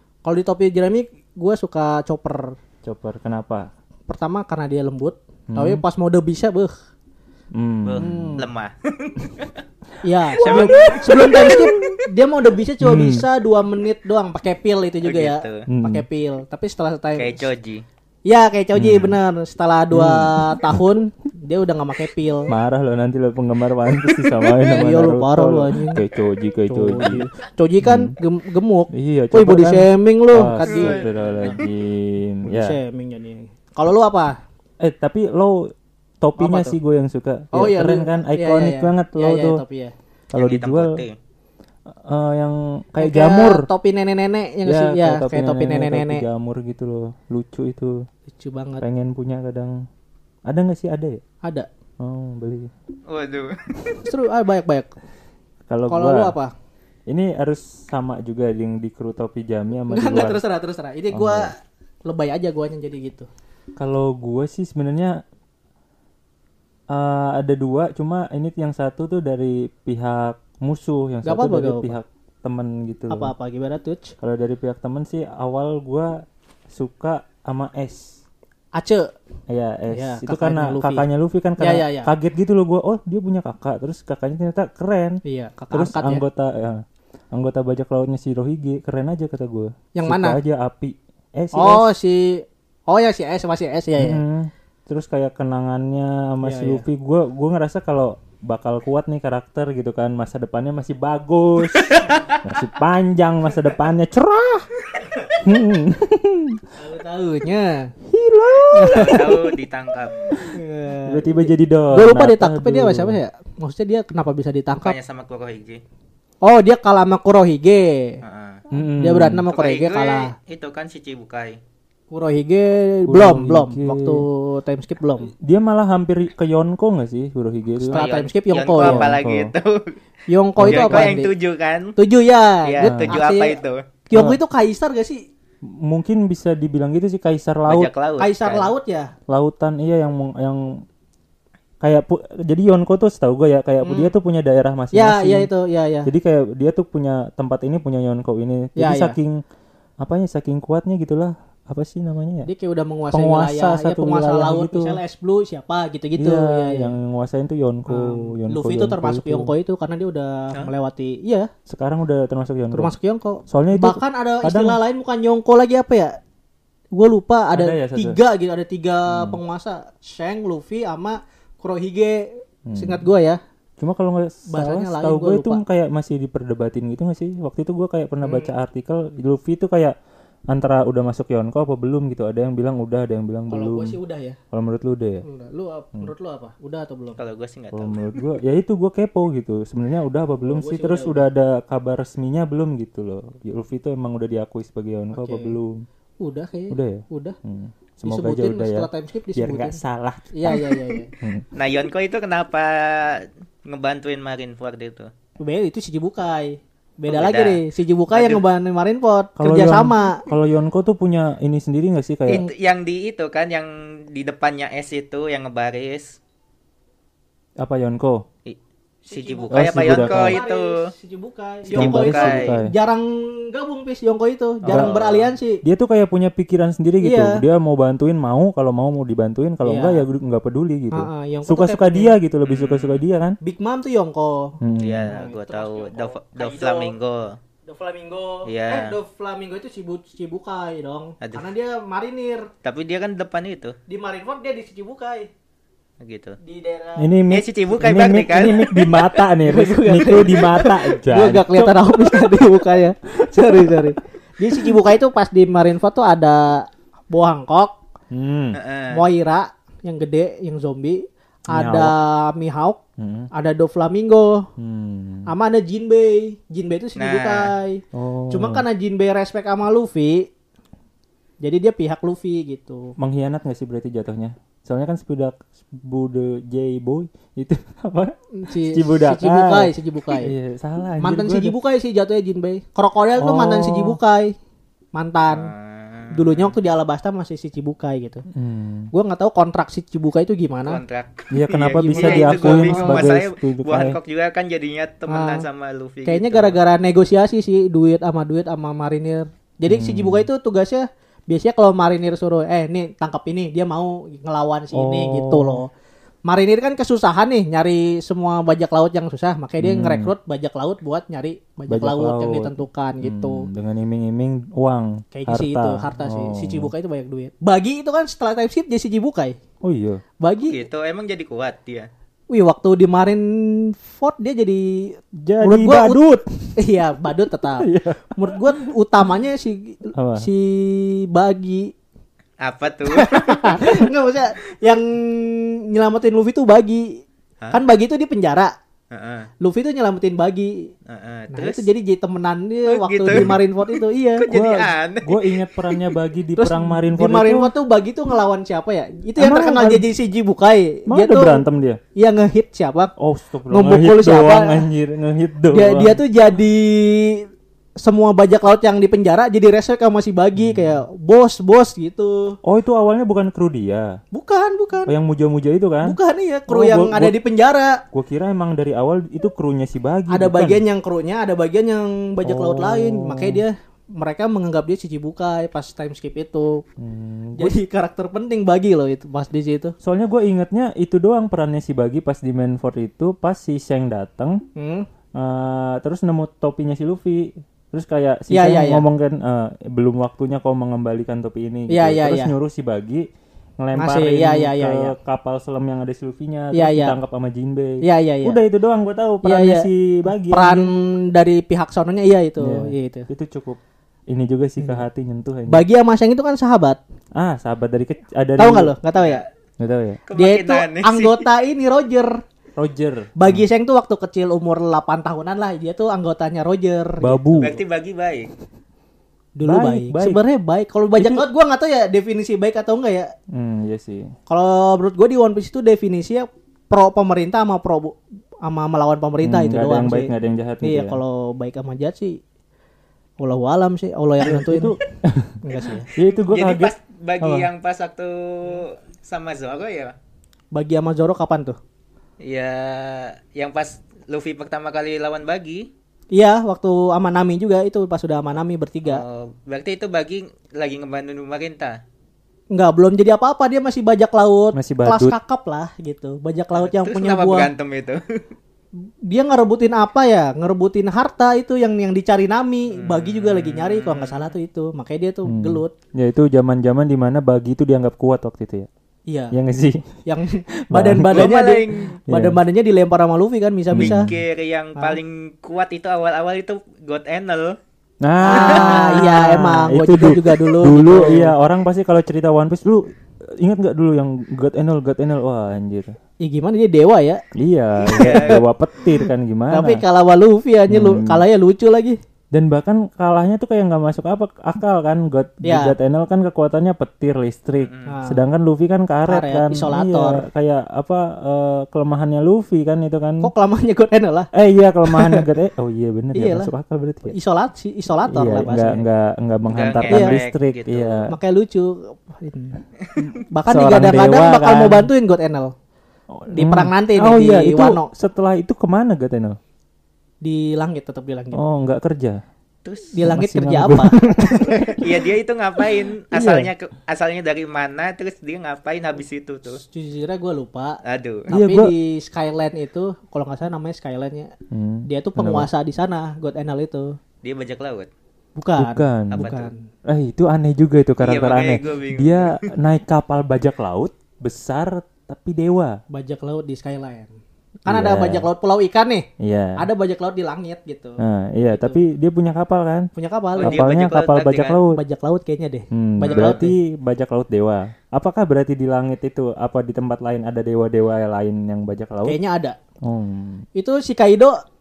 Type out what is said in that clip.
Kalau di topi jerami gue suka chopper. Chopper kenapa? Pertama karena dia lembut, tapi pas mode bisa beuh. Hmm. Beuh, lemah. Iya, sebelum, sebelum time skip dia mode bisa cuma bisa 2 menit doang pakai pil itu juga ya. Gitu. Hmm. Pakai pil. Tapi setelah time Kayak Joji. Ya kayak Choji Hmm. bener Setelah 2 tahun Dia udah gak pakai pil Marah lo nanti lo penggemar One Piece disamain sama Iya, lo Naruto parah lo, lo. anjing. Kayak Choji, kayak Choji. Oh, Choji kan gem- gemuk Hmm. Iya, Woi body kan. shaming lu Kadi Astagfirullahaladzim. Body Ya. shaming jadi Kalau lu apa? Eh tapi lo topinya sih gue yang suka. Ya, keren lu- kan, iya, iya, ikonik iya. banget Iya, lo iya, tuh. topi ya. Kalau Yang hitam dijual putih. eh, yang kayak jamur. Iya, Topi nenek-nenek yang sih ya, kayak topi nenek-nenek. topi jamur gitu loh. Lucu itu. Lucu banget. Pengen punya kadang. Ada nggak sih ada ya? Ada. Oh beli. Waduh. Seru ah banyak-banyak. Kalau Kalau lu gua apa? ini harus sama juga yang di kru topi jami sama di Enggak, enggak luar. terus terang, terus terang. Oh, Ini iya. gua lebay aja guanya jadi gitu. Kalau gue sih sebenarnya eh, ada dua, cuma ini yang satu tuh dari pihak musuh, yang Gak satu apa-apa, dari gak apa-apa. pihak temen gitu. loh. Apa-apa gimana tuh? Kalau dari pihak temen sih awal gue suka sama S. Ace. Ya, S. Ya, itu kakaknya karena Luffy. kakaknya Luffy kan Ya, karena ya, ya. kaget gitu loh gue. Oh, dia punya kakak. Terus kakaknya ternyata keren. Iya, kakak Terus angkat ya. anggota ya, anggota bajak lautnya si Rohige keren aja kata gue. Yang Suka mana? aja api. Eh, si S. oh si oh ya si S masih S ya ya. Mm. Terus kayak kenangannya sama Iya, si iya. Luffy, gue gue ngerasa kalau bakal kuat nih karakter gitu kan, masa depannya masih bagus, masih panjang masa depannya cerah. Hmm. Tahu tahunya. Tahu-tahu ditangkap. Tiba-tiba jadi dong. Gue lupa ditangkapnya dia sama siapa ya? Maksudnya dia kenapa bisa ditangkap? Bukannya sama Kurohige. Oh dia kalah sama Kurohige. Heeh. Dia berantem sama Kurohige Kurohige kalah. Itu kan si Cibukai. Kurohige Kurohige. belum belum waktu time skip belum. Dia malah hampir ke Yonko gak sih Kurohige itu? Setelah Yon- time skip Yonko ya. Iya. apalagi Yonko. itu. Yonko itu Yonko apa? yang Andi? tujuh kan? Tujuh ya. Iya, Gua- tujuh asli- apa itu? Yonko itu kaisar gak sih? Mungkin bisa dibilang gitu sih kaisar laut, Bajak laut. Kaisar kan? laut ya. lautan iya yang meng- yang kayak pu- jadi Yonko tuh setahu gue ya kayak dia tuh punya daerah Hmm. Ya masing-masing. ya itu ya ya. Jadi kayak dia tuh punya tempat ini punya Yonko ini. Jadi Ya, ya. saking apanya saking kuatnya gitulah. Apa sih namanya ya? Dia kayak udah menguasai Penguasa wilayah, ya, satu penguasa wilayah laut, gitu. misalnya es blue siapa gitu-gitu. Iya, Ya, ya. yang nguasain tuh Yonko, Yonko. Ah, Luffy itu Yonko termasuk itu. Yonko itu karena dia udah melewati iya Sekarang udah termasuk Yonko. termasuk Yonko Soalnya itu bahkan ada kadang- istilah lain bukan Yonko lagi apa ya gue lupa Ada ada, ya satu? Hmm. tiga gitu ada tiga penguasa Shang Luffy sama Kurohige Hmm. singkat gue ya Cuma kalau nggak Bahasanya salah, lain, tahu gua gue itu lupa. Hmm. kayak masih diperdebatin gitu nggak sih? Waktu itu gue kayak pernah baca artikel Luffy itu kayak antara udah masuk Yonko apa belum gitu. Ada yang bilang udah, ada yang bilang belum. kalau gue sih udah ya Kalau menurut lu udah ya? Udah. lu ap- menurut lu apa udah atau belum Kalau gue sih Oh. nggak Kalau tahu. menurut gue, ya itu gue kepo gitu. Sebenarnya udah apa belum sih? Terus udah, ada kabar resminya belum gitu loh. Luffy itu emang udah diakui sebagai Yonko apa Oke. belum? udah kayaknya Udah ya? udah Hmm. Semoga aja disebutin udah ya. setelah time skip Biar disebutin nggak salah. iya iya iya iya. Nah Yonko itu kenapa ngebantuin Marineford itu? Beda itu si Jibukai beda Oh, lagi beda. nih si Jibukai yang ngebantuin Marineford kerja Yon- sama Kalau Yonko tuh punya ini sendiri nggak Oh, sih iya. kayak? Itu yang di itu kan yang di depannya S itu yang ngebaris Apa Yonko? I- si Jibukai Oh, apa Yonko Budakai. itu? si Jibukai Yang ya? Yonko Yonko baris itu Kai. Kai. jarang gabung pis Yonko itu jarang Oh. beraliansi Dia tuh kayak punya pikiran sendiri gitu. Iya. Dia mau bantuin mau, kalau mau mau dibantuin, kalau Iya. enggak ya nggak peduli gitu. Ah, ah, Yonko tuh Suka-suka kayak Hmm. dia gitu, lebih suka-suka dia kan? Big Mom tuh Yonko Hmm. Iya, gue tahu. The, the Flamingo. The Flamingo Iya. eh The Flamingo itu Cibu Cibukai dong Aduh. karena dia marinir Tapi dia kan depan itu, di Marineford dia di Cibukai gitu. di daerah Ini mic, si Cibukai ini banget nih mic, kan? ini mic di mata nih, Riz. mic lu di mata. Gua Jan. gak kelihatan apa tadi mukanya sorry sorry Jadi si Cibuka itu pas di Marineford tuh ada Bo Hancock, Hmm. Heeh. Moira yang gede, yang zombie, ada Mihawk, Hmm. ada Doflamingo, Hmm. sama ada Jinbei. Jinbei itu si Nah. Cibukai. Oh. Cuma kan- karena Jinbei respect sama Luffy, jadi dia pihak Luffy gitu. mengkhianat nggak sih berarti jatuhnya? Soalnya kan sebudak Bude J Boy itu apa? Si, Cibudak. si Cibukai, Ah. si Cibukai. Iya, salah. anjir, mantan gua si ada- Jibukai sih jatuhnya Jinbei. Krokodil Oh. tuh mantan si Jibukai. Mantan. Ah, Dulunya waktu di Alabasta masih si Cibukai gitu. Hmm. Gua nggak tahu kontrak si Cibukai itu gimana. kontrak. Iya, kenapa gimana bisa itu diakuin gua bingung. sebagai Masalahnya studio Bo kayak- Hancock juga kan jadinya temenan ya? Ah, sama Luffy. Kayaknya gitu. gara-gara negosiasi sih duit sama duit sama marinir. Jadi Hmm. si Jibukai itu tugasnya biasanya kalau marinir suruh eh nih tangkap ini dia mau ngelawan si ini Oh. gitu loh. Marinir kan kesusahan nih nyari semua bajak laut yang susah, makanya dia Hmm. ngerekrut bajak laut buat nyari Bajak bajak, laut, yang laut. ditentukan gitu. Hmm, dengan iming-iming uang, Kayaknya harta. sih itu harta sih. Si Oh. Cibukai itu banyak duit. Bagi itu kan setelah time skip dia si Cibukai. Oh iya. Bagi, gitu emang jadi kuat dia. wih waktu di Marineford dia jadi Jadi Menurut gua ut- badut. iya badut tetap. Iya. Menurut gua utamanya si Apa? si Bagi. Apa tuh? Enggak maksudnya yang nyelamatin Luffy tuh Bagi. Hah? Kan Bagi itu di penjara. Heeh, Luffy tuh nyelamatin Bagi. heeh. Nah, Terus itu jadi jadi temenan dia Oh, waktu gitu. di Marineford itu iya. Kok jadi Gua- aneh? Gue ingat perannya bagi di Terus perang Di Marineford itu. Marineford tuh Bagi tuh ngelawan siapa ya? Itu yang Emang terkenal Marin- jadi si Jibukai. Emang ada tuh- berantem dia? Iya ngehit siapa? Oh, stop Ngebukul siapa? doang anjir, ngehit doang. Dia dia tuh jadi semua bajak laut yang di penjara jadi resek sama si Bagi Hmm. kayak bos bos gitu. Oh, itu awalnya bukan kru dia. Bukan bukan Oh, yang muja-muja itu kan? bukan iya Oh, kru yang gua- ada gua- di penjara. Gue kira emang dari awal itu krunya si Bagi. Ada bukan? bagian yang krunya, ada bagian yang bajak Oh. laut lain. Makanya dia mereka menganggap dia cici bukai pas time skip itu. Hmm. Jadi karakter penting Bagi loh itu pas di situ. Soalnya gue ingetnya itu doang perannya si Bagi pas di Manfort itu pas si Sheng datang Hmm. eh, terus nemu topinya si Luffy. Terus kayak si Iya, Sheng iya, iya. ngomong kan eh, belum waktunya kau mengembalikan topi ini gitu. Iya, iya, terus iya. nyuruh si Bagi ngelemparin Ngasih, iya, iya, iya, ke iya. kapal selam yang ada si Luffy-nya Iya, terus iya. ditangkap sama Jinbei. Iya iya iya. Udah itu doang gue tahu perannya iya. si Bagi. Peran dari pihak sononya iya itu. Iya. Iya itu. Itu cukup ini juga sih ke hati nyentuh aja. Bagi sama Shang itu kan sahabat. Ah, sahabat dari kecil ada Tahu nggak lo? Nggak tahu ya. Enggak tahu ya. Kok Dia makin itu aneh sih? anggota ini Roger. Roger. Bagi Seng tuh waktu kecil umur 8 tahunan lah dia tuh anggotanya Roger. Babu. Berarti bagi baik. Dulu Baik, baik. baik. Sebenarnya baik. Kalau bajak laut gua nggak tahu ya definisi baik atau enggak ya. Hmm, iya sih. Kalau menurut gua di One Piece itu definisinya pro pemerintah sama pro bu- sama melawan pemerintah Hmm, itu nggak ada doang yang baik, sih. nggak ada yang jahat gitu Iya, ya. kalau baik sama jahat sih Allah alam sih, Allah yang nentuin itu. Enggak sih. Ya. Ya itu gue Jadi kaget. pas bagi Apa? yang pas waktu sama Zoro ya. Bagi sama Zoro kapan tuh? Ya yang pas Luffy pertama kali lawan bagi. Iya, waktu sama Nami juga itu pas sudah sama Nami bertiga. Oh, berarti itu bagi lagi ngebantu pemerintah. Nggak, belum jadi apa-apa dia masih bajak laut Masih kelas badut. kakap lah gitu bajak laut yang Terus punya kenapa buah berantem itu? dia ngerebutin apa ya ngerebutin harta itu yang yang dicari Nami Hmm. bagi juga lagi nyari kalau nggak salah tuh itu makanya dia tuh gelut Ya itu zaman-zaman dimana bagi itu dianggap kuat waktu itu ya. iya Ya nggak sih? yang badan badannya Gua malah di- yang- badan badannya dilempar sama Luffy kan bisa bisa Mikir yang paling kuat itu awal-awal itu God Enel. Ah, iya, emang. Gua juga- du- juga dulu Nah, Dulu gitu. iya orang pasti kalau cerita One Piece lu ingat nggak dulu yang God Enel, God Enel, wah anjir. ya gimana dia dewa ya Iya, dewa petir kan gimana? tapi kalah sama Luffy aja lu Hmm. kalah ya lucu lagi Dan bahkan kalahnya tuh kayak nggak masuk apa akal kan God Ya. God Enel kan kekuatannya petir listrik, Ah. sedangkan Luffy kan karet, Karet, kan, isolator. Iya, kayak apa eh, kelemahannya Luffy kan itu kan? kok kelamannya God Enel lah Eh iya kelemahannya God Enel, oh iya bener ya Iyalah. masuk akal berarti ya. isolasi Iya, isolator lah nggak bahasanya nggak nggak menghantarkan ngefek listrik, gitu. iya. makanya lucu bahkan Hmm. Seorang digadang-gadang dewa bakal mau kan. bantuin God Enel di perang nanti nih oh, di iya, itu Wano. Iya. Setelah itu kemana God Enel? di langit tetap di langit Oh nggak kerja. Terus di langit masih kerja nganggur. apa Iya dia itu ngapain? Iya. Asalnya ke- asalnya dari mana? Terus dia ngapain habis itu tuh? jujurnya gue lupa Aduh. Iya, tapi gua- di Skyland itu kalau nggak salah namanya Skyland ya Hmm. dia tuh penguasa di sana God Enel itu Dia bajak laut. bukan Bukan. Apa bukan. tuh? Eh itu aneh juga itu karakter Iya, makanya aneh. gua bingung. Dia naik kapal bajak laut besar tapi dewa. bajak laut di Skyland Kan ada Iya. bajak laut Pulau Ikan nih. Iya. Ada bajak laut di langit gitu. Nah, iya, tapi dia punya kapal kan? Punya kapal. Oh, dia Kapalnya bajak laut kapal berarti bajak kan? laut. Bajak laut kayaknya deh. Hmm, bajak laut. berarti bajak laut dewa. Apakah berarti di langit itu apa di tempat lain ada dewa-dewa lain yang bajak laut? Kayaknya ada. Hmm. Itu si Kaido